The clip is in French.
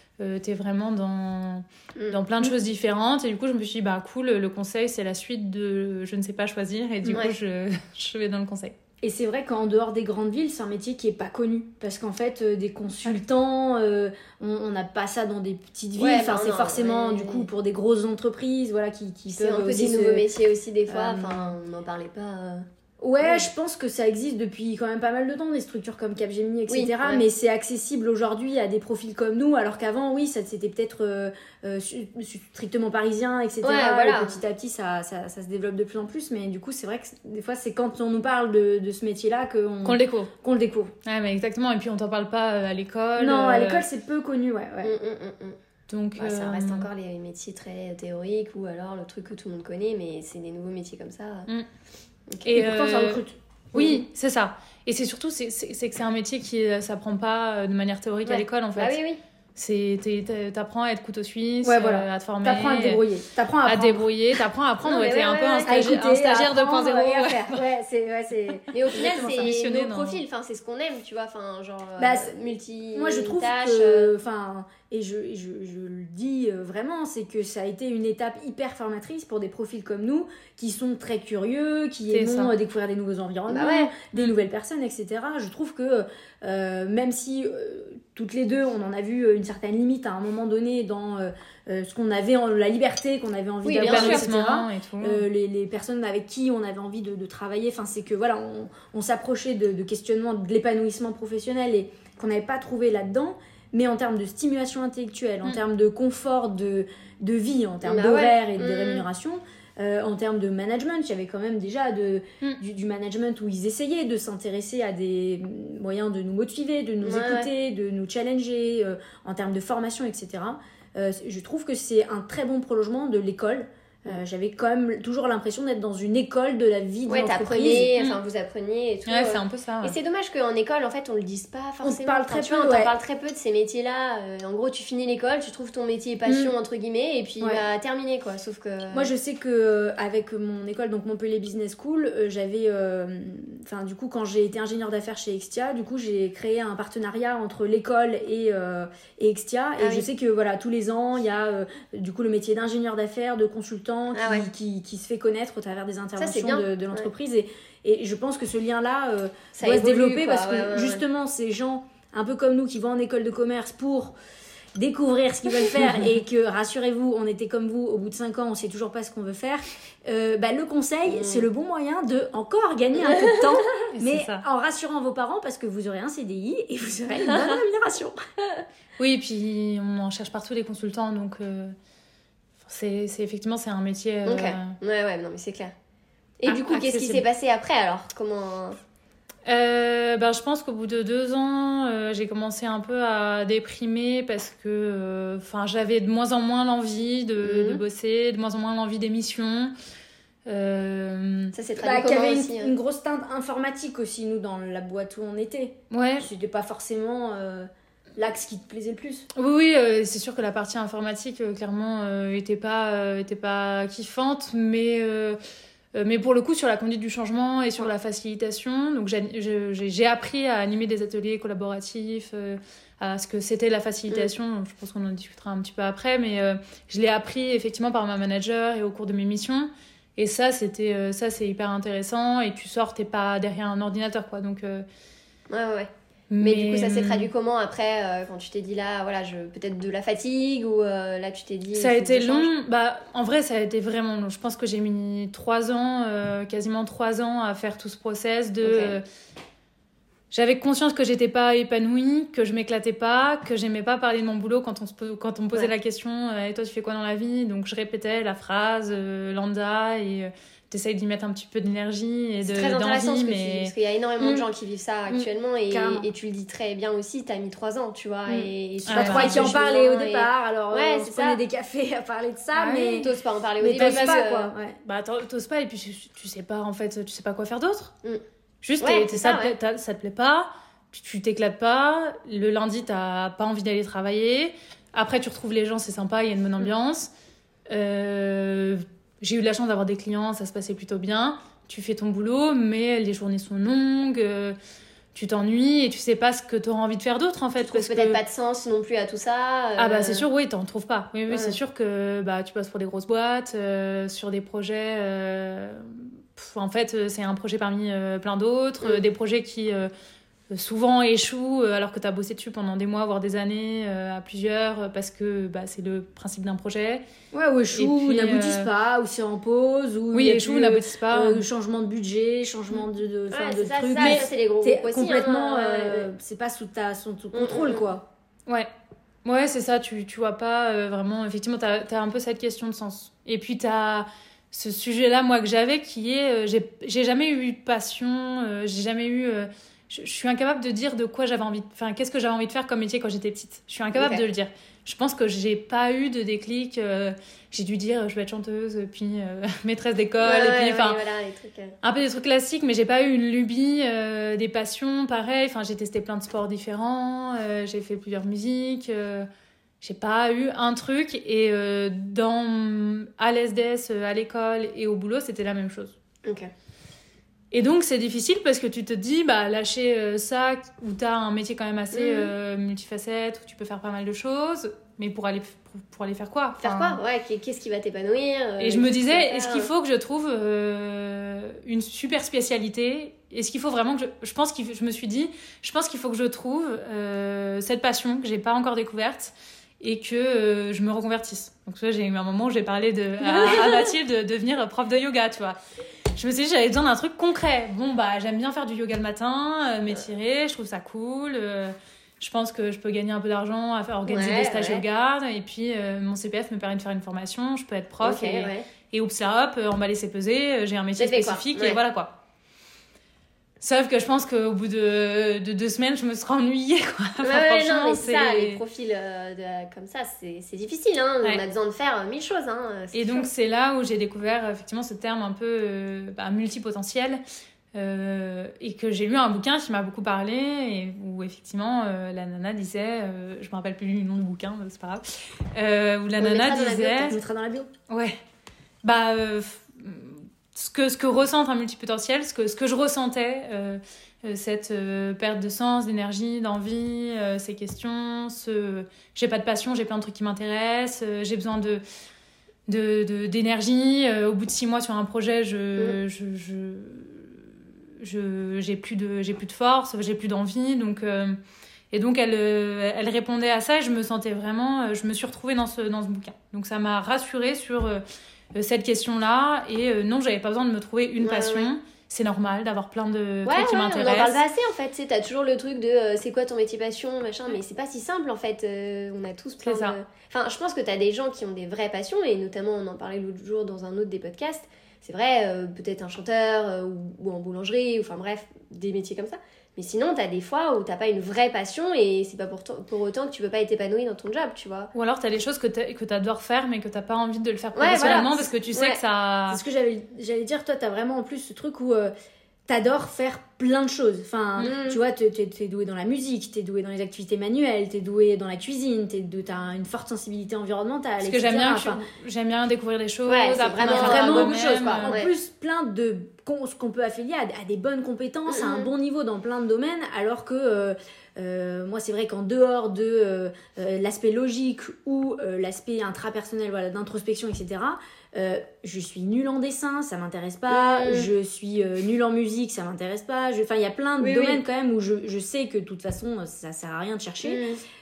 euh, t'es vraiment dans Mm. dans plein de choses différentes et du coup je me suis dit bah cool le conseil c'est la suite de je ne sais pas choisir et du Ouais. coup je, je vais dans le conseil Et c'est vrai qu'en dehors des grandes villes, c'est un métier qui est pas connu. Parce qu'en fait, euh, des consultants, euh, on n'a pas ça dans des petites villes. Ouais, enfin, c'est ouais. ouais. du coup pour des grosses entreprises voilà, qui, qui C'est un peu des se- nouveaux métiers aussi des fois, Euh, enfin on n'en parlait pas. Ouais, Ouais. je pense que ça existe depuis quand même pas mal de temps, des structures comme Capgemini, etc. Oui, ouais. Mais c'est accessible aujourd'hui à des profils comme nous, alors qu'avant, oui, ça c'était peut-être euh, euh, strictement parisien, etc. Ouais, voilà. Et petit à petit, ça, ça, ça se développe de plus en plus. Mais du coup, c'est vrai que des fois, c'est quand on nous parle de, de ce métier-là qu'on qu'on le découvre qu'on le découvre. ouais mais exactement et puis on t'en parle pas euh, à l'école non, à l'école, c'est peu connu, ouais. ouais. Mm, mm, mm, mm. donc Ouais, ça reste encore les métiers très théoriques ou alors le truc que tout le monde connaît, mais c'est des nouveaux métiers comme ça. Mm. Et, Et, pourtant, ça euh, recrute. oui c'est ça et c'est surtout c'est que c'est un métier qui euh, s'apprend pas euh, de manière théorique à l'école en fait Ah oui, oui. C'est t'es- t'es- t'apprends à être couteau suisse Ouais, voilà. euh, à te former T'apprends à te débrouiller. T'apprends à, à apprendre. débrouiller t'apprends à apprendre ouais, t'es ouais, un ouais, peu un écouter, un stagiaire à apprendre 2.0 et à ouais. c'est... Ouais, c'est... Mais au final, c'est nos profils, enfin, c'est ce qu'on aime, tu vois, enfin, genre Bah, euh, c'est- multi Moi, je trouve tâches, que, euh, enfin, et je, je, je le dis euh, vraiment, c'est que ça a été une étape hyper formatrice pour des profils comme nous, qui sont très curieux, qui aiment euh, découvrir des nouveaux environnements, Bah ouais. des nouvelles personnes, etc. Je trouve que euh, même si euh, toutes les deux, on en a vu euh, une certaine limite à un moment donné dans euh, euh, ce qu'on avait, en, la liberté qu'on avait envie Oui, d'avoir, sûr. etc. L'épanouissement et tout. Euh, les, les personnes avec qui on avait envie de, de travailler. Enfin, c'est que voilà, on, on s'approchait de, de questionnements de l'épanouissement professionnel et qu'on n'avait pas trouvé là-dedans. Mais en termes de stimulation intellectuelle, en Mm. termes de confort de, de vie, en termes Bah d'horaire et de Mm. rémunération, euh, en termes de management, il y avait quand même déjà de, Mm. du, du management où ils essayaient de s'intéresser à des moyens de nous motiver, de nous Ouais, écouter, de nous challenger, euh, en termes de formation, etc. Euh, je trouve que c'est un très bon prolongement de l'école. Euh, J'avais quand même toujours l'impression d'être dans une école de la vie de Ouais, l'entreprise. t'apprenais, Mm. enfin vous appreniez et tout. Ouais, euh. c'est un peu ça. Et c'est dommage qu'en école, en fait, on le dise pas forcément. parle Enfin, très peu, vois, on ouais. parle très peu de ces métiers-là. Euh, en gros, tu finis l'école, tu trouves ton métier passion, entre guillemets, et puis Ouais. bah, terminé, quoi. Sauf que. Moi, je sais que avec mon école, donc Montpellier Business School, euh, j'avais, euh, enfin, du coup, quand j'ai été ingénieur d'affaires chez Extia, du coup, j'ai créé un partenariat entre l'école et, euh, et Extia. Et Ah je oui. sais que voilà, tous les ans, il y a euh, du coup le métier d'ingénieur d'affaires, de consultant, qui, Ah ouais. qui, qui se fait connaître au travers des interventions de, de l'entreprise. Et, et je pense que ce lien-là euh, doit se développer quoi. parce que justement, ces gens, un peu comme nous, qui vont en école de commerce pour découvrir ce qu'ils veulent faire et que rassurez-vous on était comme vous au bout de 5 ans on sait toujours pas ce qu'on veut faire euh, bah, le conseil Mm. c'est le bon moyen de encore gagner un peu de temps mais en rassurant vos parents parce que vous aurez un CDI et vous aurez une bonne rémunération Oui, et puis on en cherche partout les consultants, donc euh, c'est c'est- effectivement c'est un métier. euh, Ok. Ouais, ouais, non, mais c'est clair. Et Ah, du coup, qu'est-ce qui s'est passé après alors? Comment? Euh, ben, je pense qu'au bout de deux ans, euh, j'ai commencé un peu à déprimer parce que euh, enfin, j'avais de moins en moins l'envie de, Mhm. de bosser, de moins en moins l'envie d'émission. Euh, Ça s'est bah, traduit qu'il y avait aussi une, hein une grosse teinte informatique aussi nous dans la boîte où on était ouais, c'était pas forcément euh, l'axe qui te plaisait le plus oui, oui euh, c'est sûr que la partie informatique, euh, clairement, euh, était, pas, euh, était pas kiffante, mais, euh, euh, mais pour le coup, sur la conduite du changement et sur la facilitation, donc j'ai- appris à animer des ateliers collaboratifs, euh, à ce que c'était la facilitation. Je pense qu'on en discutera un petit peu après, mais euh, je l'ai appris effectivement par ma manager et au cours de mes missions. Et ça, c'était euh, ça, c'est hyper intéressant. Et tu sors, t'es pas derrière un ordinateur, quoi. Donc, euh, Ouais, ouais, Mais, du coup, ça s'est hum, traduit comment après euh, quand tu t'es dit là, voilà, je peut-être de la fatigue ou euh, là tu t'es dit. Ça a été long. Bah, en vrai, ça a été vraiment long. Je pense que j'ai mis trois ans, euh, quasiment trois ans, à faire tout ce process de. Euh, j'avais conscience que j'étais pas épanouie, que je m'éclatais pas, que j'aimais pas parler de mon boulot quand on, se, quand on me posait Ouais. la question euh, Et toi, tu fais quoi dans la vie? Donc, je répétais la phrase euh, lambda et euh, t'essayes d'y mettre un petit peu d'énergie et de- très intéressant ce d'envie, que tu dis, mais. parce qu'il y a énormément de Mm. gens qui vivent ça actuellement et, et tu le dis très bien aussi, t'as mis trois ans, tu vois. Mm. Et, et tu Ah pas qui en parlaient au départ alors Ouais, on c'est se prenait des cafés à parler de ça Ah mais. T'oses pas en parler au mais début t'oses parce pas que- quoi ouais. Bah, t'o- t'oses pas et puis tu, sais pas, en fait, tu sais pas quoi faire d'autre. Mm. Juste, Ouais, t'es- ça, ça, te plaît- ouais. t'as- ça te plaît pas, tu- tu t'éclates pas, le lundi, t'as pas envie d'aller travailler. Après, tu retrouves les gens, c'est sympa, il y a une bonne ambiance. Euh, J'ai eu de la chance d'avoir des clients, ça se passait plutôt bien. Tu fais ton boulot, mais les journées sont longues, euh, tu t'ennuies et tu sais pas ce que tu auras envie de faire d'autre, en fait. Tu parce peut-être que- pas de sens non plus à tout ça. ah bah euh, c'est sûr, oui, t'en trouves pas. Oui, oui, Ouais. c'est sûr que bah, tu passes pour des grosses boîtes, euh, sur des projets... euh, pff, en fait, euh, c'est un projet parmi euh, plein d'autres, Mm. euh, des projets qui euh, souvent échouent euh, alors que t'as bossé dessus pendant des mois, voire des années, euh, à plusieurs, euh, parce que bah, c'est le principe d'un projet. Ouais, ou échouent, Et ou puis, n'aboutissent euh, pas, ou c'est en pause, ou Oui, plus, n'aboutissent pas. euh, changement de budget, changement de, de, Ouais, de c'est ça, trucs. ça, mais ça, c'est les gros aussi, complètement, hein, euh, c'est pas sous ta, sous ton Mm, contrôle, mm, quoi. Ouais. Ouais, c'est ça, tu, tu vois pas euh, vraiment. Effectivement, t'as as un peu cette question de sens. Et puis, t'as ce sujet-là, moi, que j'avais, qui est. euh, j'ai j'ai jamais eu de passion, euh, j'ai jamais eu. Euh, je, je suis incapable de dire de quoi j'avais envie. Enfin, qu'est-ce que j'avais envie de faire comme métier quand j'étais petite. Je suis incapable de le dire. Je pense que j'ai pas eu de déclic. euh, j'ai dû dire, je vais être chanteuse, puis euh, maîtresse d'école, Ouais, et puis. ouais, Enfin, voilà, les trucs. euh. un peu des trucs classiques, mais j'ai pas eu une lubie, euh, des passions, pareil. Enfin, j'ai testé plein de sports différents, euh, j'ai fait plusieurs musiques. euh, j'ai pas eu un truc. Et euh, dans, à l'SDS, euh, à l'école et au boulot, c'était la même chose. Ok. Et donc, c'est difficile parce que tu te dis, bah, lâcher euh, ça, où tu as un métier quand même assez euh, multifacette, où tu peux faire pas mal de choses, mais pour aller, pour, pour aller faire quoi? Faire quoi? Ouais, qu'est- qu'est-ce qui va t'épanouir euh, Et je me disais, est-ce qu'il faut que je trouve euh, une super spécialité? Est-ce qu'il faut vraiment que je... Je pense qu'il... Je me suis dit, je pense qu'il faut que je trouve euh, cette passion que j'ai pas encore découverte et que euh, je me reconvertisse. Donc tu vois, j'ai eu un moment où j'ai parlé de, à, à Mathilde de devenir prof de yoga, tu vois. Je me suis dit, j'avais besoin d'un truc concret. Bon, bah, j'aime bien faire du yoga le matin, euh, m'étirer, je trouve ça cool. euh, je pense que je peux gagner un peu d'argent à faire organiser Ouais, des stages ouais. yoga. Et puis, euh, mon CPF me permet de faire une formation. Je peux être prof. Et, ouais. et oups là, hop, euh, emballer c'est peser. J'ai un métier spécifique et voilà quoi. Sauf que je pense qu'au bout de, de deux semaines, je me serais ennuyée quoi. Enfin, Ouais, ouais, non, franchement, mais ça, les profils euh, de- comme ça, c'est difficile, hein. Ouais. On a besoin de faire euh, mille choses, hein. c'est Et donc c'est là où j'ai découvert euh, effectivement ce terme un peu euh, bah, multipotentiel euh, et que j'ai lu un bouquin qui m'a beaucoup parlé et où effectivement euh, la nana disait, euh, je me rappelle plus le nom du bouquin, c'est pas grave, euh, où la On nana mettra dans la bio, disait, On mettra dans la bio. ouais, bah euh, ce que ce que ressent un multipotentiel, ce que ce que je ressentais. euh, euh, cette euh, perte de sens, d'énergie, d'envie, euh, ces questions, ce j'ai pas de passion, j'ai plein de trucs qui m'intéressent, j'ai besoin de de- de- d'énergie. Euh, au bout de six mois sur un projet, je, je, je, je- j'ai plus de j'ai plus de force, j'ai plus d'envie. Donc euh, et donc elle elle répondait à ça et je me sentais vraiment, je me suis retrouvée dans ce dans ce bouquin. Donc ça m'a rassurée sur cette question-là et euh, non, j'avais pas besoin de me trouver une Ouais, passion. ouais. C'est normal d'avoir plein de Ouais, trucs qui ouais, on en parle m'intéressent. pas assez en fait. Tu t'as toujours le truc de euh, c'est quoi ton métier passion, machin, mais c'est pas si simple en fait. Euh, on a tous plein ça. de. Enfin, je pense que t'as des gens qui ont des vraies passions, et notamment on en parlait l'autre jour dans un autre des podcasts. C'est vrai, euh, peut-être un chanteur euh, ou, ou en boulangerie, ou enfin bref, des métiers comme ça. Mais sinon, t'as des fois où t'as pas une vraie passion et c'est pas pour, pour autant que tu peux pas être épanoui dans ton job, tu vois. Ou alors t'as des choses que t'a- que t'adores faire mais que t'as pas envie de le faire Ouais, professionnellement voilà. parce que tu sais Ouais. que ça. C'est ce que j'allais dire, toi, t'as vraiment en plus ce truc où euh, t'adores faire plein de choses. Enfin, Mm. tu vois, t'es t'es doué dans la musique, t'es doué dans les activités manuelles, t'es doué dans la cuisine, t'as une forte sensibilité environnementale. Parce que j'aime bien, Enfin, j'aime bien découvrir des choses, Ouais, apprendre vraiment- à faire vraiment beaucoup de choses. En Ouais. plus, plein de ce qu'on peut affilier à, à des bonnes compétences, à un Mhm. bon niveau dans plein de domaines, alors que euh, euh, moi, c'est vrai qu'en dehors de euh, l'aspect logique ou l'aspect intrapersonnel, voilà, d'introspection, etc. euh, je suis nulle en dessin, ça m'intéresse pas. Je suis euh, nulle en musique, ça m'intéresse pas. Je- Enfin, il y a plein de Oui, domaines oui. quand même où je, je sais que de toute façon, ça sert à rien de chercher. Mm.